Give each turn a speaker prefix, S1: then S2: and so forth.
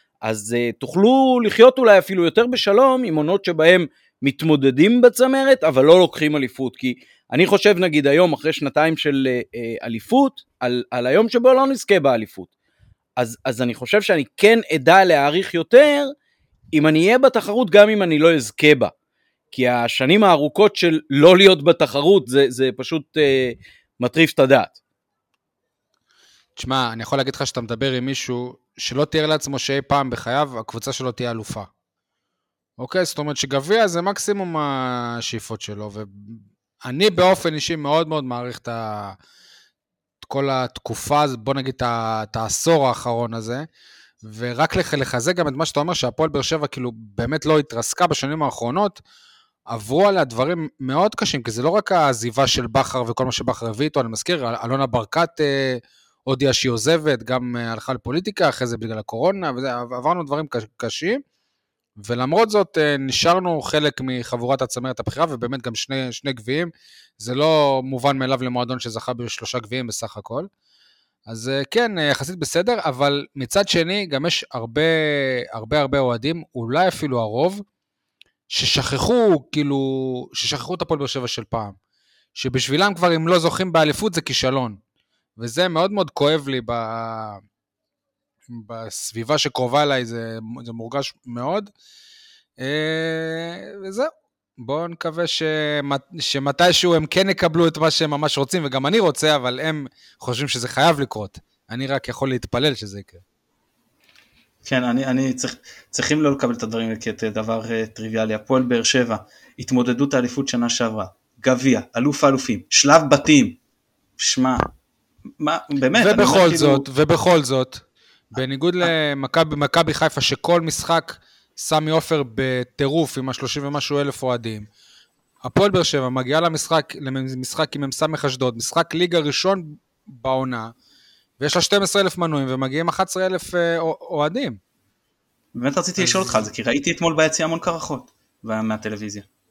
S1: אז תוכלו לחיות אולי אפילו יותר בשלום עם עונות שבהם מתמודדים בצמרת, אבל לא לוקחים אליפות. כי אני חושב נגיד היום, אחרי שנתיים של אליפות, על, על היום שבו לא נזכה באליפות. אז, אז אני חושב שאני כן אדע להעריך יותר, אם אני אהיה בתחרות, גם אם אני לא אזכה בה. כי השנים הארוכות של לא להיות בתחרות, זה, זה פשוט אה, מטריף את הדעת.
S2: תשמע, אני יכול להגיד לך שאתה מדבר עם מישהו שלא תיאר לעצמו שאי פעם בחייו הקבוצה שלו תהיה אלופה. אוקיי? זאת אומרת שגביע זה מקסימום השאיפות שלו, אני באופן אישי מאוד מאוד מעריך את, ה... כל התקופה, בוא נגיד את העשור האחרון הזה, ורק לחזק גם את מה שאתה אומר, שהפועל באר שבע כאילו באמת לא התרסקה בשנים האחרונות, עברו עליה דברים מאוד קשים, כי זה לא רק העזיבה של בכר וכל מה שבכר הביא איתו, אני מזכיר, אלונה ברקת אה, הודיעה שהיא עוזבת, גם אה, הלכה לפוליטיקה, אחרי זה בגלל הקורונה, וזה, עברנו דברים קשים, ולמרות זאת אה, נשארנו חלק מחבורת הצמרת הבכירה, ובאמת גם שני, שני גביעים. זה לא מובן מאליו למועדון שזכה בשלושה גביעים בסך הכל. אז אה, כן, יחסית בסדר, אבל מצד שני, גם יש הרבה הרבה הרבה אוהדים, אולי אפילו הרוב, ששכחו, כאילו, ששכחו את הפועל באר שבע של פעם. שבשבילם כבר אם לא זוכים באליפות זה כישלון. וזה מאוד מאוד כואב לי ב... בסביבה שקרובה אליי, זה, זה מורגש מאוד. אה, וזהו. בואו נקווה שמת, שמתישהו הם כן יקבלו את מה שהם ממש רוצים, וגם אני רוצה, אבל הם חושבים שזה חייב לקרות. אני רק יכול להתפלל שזה יקרה.
S3: כן, אני, אני צריך, צריכים לא לקבל את הדברים כדבר uh, טריוויאלי. הפועל באר שבע, התמודדות האליפות שנה שעברה, גביע, אלוף האלופים, שלב בתים. שמע, מה, באמת.
S2: ובכל כאילו- זאת, כאילו... ובכל זאת, בניגוד למכבי חיפה, שכל משחק סמי עופר בטירוף עם ה-30 ומשהו אלף אוהדים, הפועל באר שבע מגיעה למשחק, למשחק עם מ"ס אשדוד, משחק ליגה ראשון בעונה, ויש לה 12 אלף מנויים ומגיעים 11 אלף אה, אוהדים.
S3: באמת רציתי לשאול אותך על זה, כי ראיתי אתמול ביציע המון קרחות מהטלוויזיה.